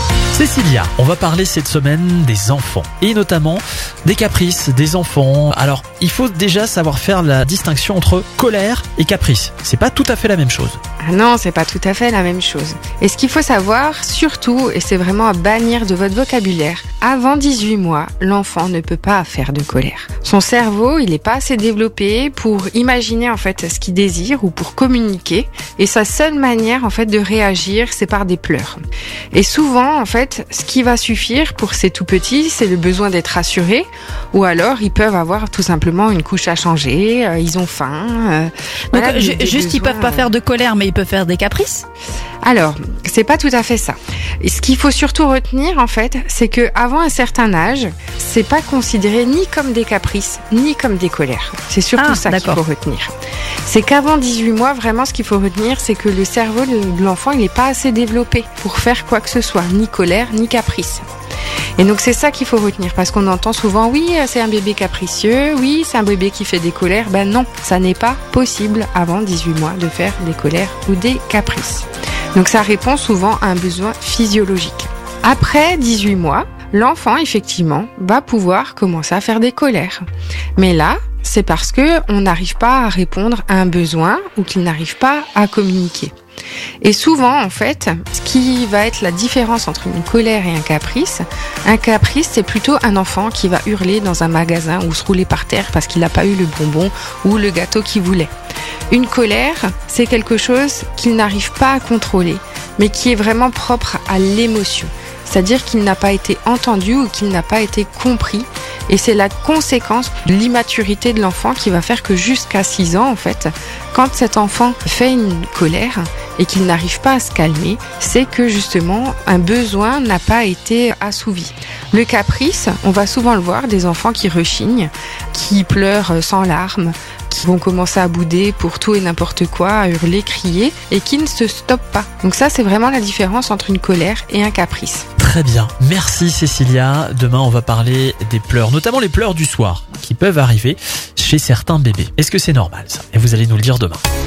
Cécilia, on va parler cette semaine des enfants et notamment des caprices des enfants. Alors, il faut déjà savoir faire la distinction entre colère et caprice. C'est pas tout à fait la même chose. Ah non, c'est pas tout à fait la même chose. Et ce qu'il faut savoir, surtout, et c'est vraiment à bannir de votre vocabulaire, avant 18 mois, l'enfant ne peut pas faire de colère. Son cerveau, il n'est pas assez développé pour imaginer en fait ce qu'il désire ou pour communiquer. Et sa seule manière en fait de réagir, c'est par des pleurs. Et souvent, en fait, ce qui va suffire pour ces tout petits, c'est le besoin d'être rassuré, ou alors ils peuvent avoir tout simplement une couche à changer, euh, ils ont faim. euh, Donc, voilà, juste, ils besoins, peuvent pas euh, faire de colère, mais ils peuvent faire des caprices? alors, c'est pas tout à fait ça. Et ce qu'il faut surtout retenir, en fait, c'est que avant un certain âge, c'est pas considéré ni comme des caprices, ni comme des colères. C'est surtout Ah, ça qu'il faut retenir. C'est qu'avant 18 mois, vraiment, ce qu'il faut retenir, c'est que le cerveau de l'enfant, il n'est pas assez développé pour faire quoi que ce soit, ni colère, ni caprice. Et donc c'est ça qu'il faut retenir parce qu'on entend souvent oui c'est un bébé capricieux, oui c'est un bébé qui fait des colères. Ben non, ça n'est pas possible avant 18 mois de faire des colères ou des caprices. Donc ça répond souvent à un besoin physiologique. Après 18 mois, l'enfant effectivement va pouvoir commencer à faire des colères. Mais là, c'est parce que on n'arrive pas à répondre à un besoin ou qu'il n'arrive pas à communiquer. Et souvent, en fait, ce qui va être la différence entre une colère et un caprice, un caprice, c'est plutôt un enfant qui va hurler dans un magasin ou se rouler par terre parce qu'il n'a pas eu le bonbon ou le gâteau qu'il voulait. Une colère, c'est quelque chose qu'il n'arrive pas à contrôler, mais qui est vraiment propre à l'émotion. C'est-à-dire qu'il n'a pas été entendu ou qu'il n'a pas été compris. Et c'est la conséquence de l'immaturité de l'enfant qui va faire que jusqu'à 6 ans, en fait, quand cet enfant fait une colère et qu'il n'arrive pas à se calmer, c'est que justement un besoin n'a pas été assouvi. Le caprice, on va souvent le voir, des enfants qui rechignent, qui pleurent sans larmes, qui vont commencer à bouder pour tout et n'importe quoi, à hurler, crier, et qui ne se stoppent pas. Donc ça, c'est vraiment la différence entre une colère et un caprice. Très bien. Merci Cécilia. Demain, on va parler des pleurs, notamment les pleurs du soir, qui peuvent arriver chez certains bébés. Est-ce que c'est normal ça? Et vous allez nous le dire demain.